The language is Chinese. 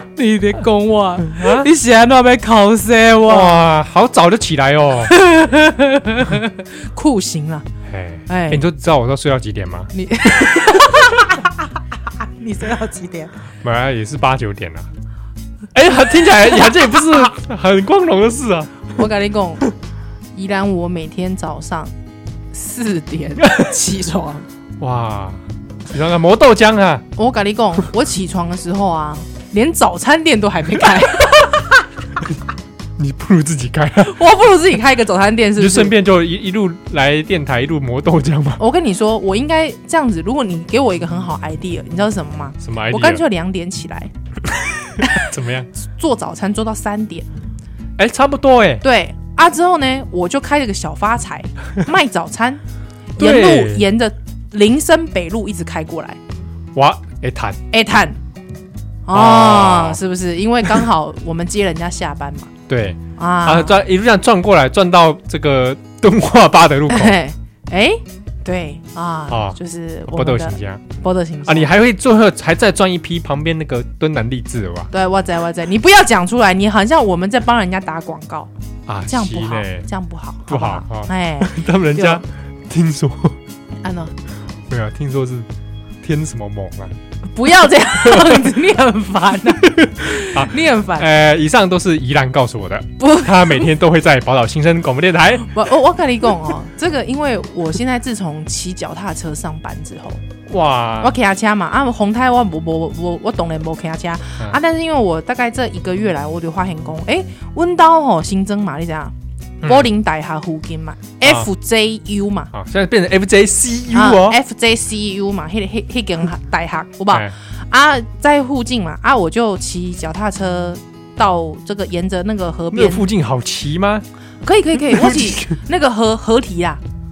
你别讲我，嗯你喜欢那边考死哦我，哇，好早就起来哦，酷刑啊！哎哎哎，你都知道我都睡到几点吗？你你睡到几点？本来也是八九点了、哎、还听起来好像也不是 很光荣的事啊。我跟你讲，依然我每天早上四 点起床。哇，你看看磨豆浆啊，我跟你讲，我起床的时候啊，连早餐店都还没 开，你不如自己开、啊，我不如自己开一个早餐店，是你不就顺是？便就一一路来电台，一路磨豆浆嘛。我跟你说，我应该这样子。如果你给我一个很好 idea，你知道是什么吗？什么 idea？啊我干脆两点起来 怎么样？做早餐，做到三点。哎、差不多哎、对啊，之后呢，我就开了个小发 财，卖早餐，沿对路沿着林森北路一直开过来。哇，哎、谈哎，探，哦，啊是不是？因为刚好我们接人家下班嘛。对啊啊，，转一路这样转过来，转到这个敦化八德路 口，哎、对啊啊，就是我波们豆行的家波豆形啊，你还会最后还再转一批旁边那个敦南励志哦哇对，哇塞哇塞，你不要讲出来，你好像我们在帮人家打广告，啊，这样不好，是呢这样不好，不好好啊哎，他们人家听说 安诺，没有，听说是天什么猛啊。不要这样 子，你很烦啊啊，你很烦。呃，以上都是宜兰告诉我的不，他每天都会在宝岛新生广播电 台。我我我跟你讲哦，这个因为我现在自从骑脚踏车上班之后，我哇，骑他车嘛，啊红胎我我我我我当然没骑他车嗯啊，但是因为我大概这一个月来，我就发现讲，诶，阮兜吼新增嘛，你知影？嗯啊柏林大厦附近嘛，FJU 嘛，好，现在变成 FJCU 啊哦。 ，FJCU 嘛，迄个迄迄间大厦，好不好？哎啊，在附近嘛，啊，我就骑脚踏车到这个沿着那个河那边，附近好骑吗？可以可以 可以，我骑那个河河堤啦，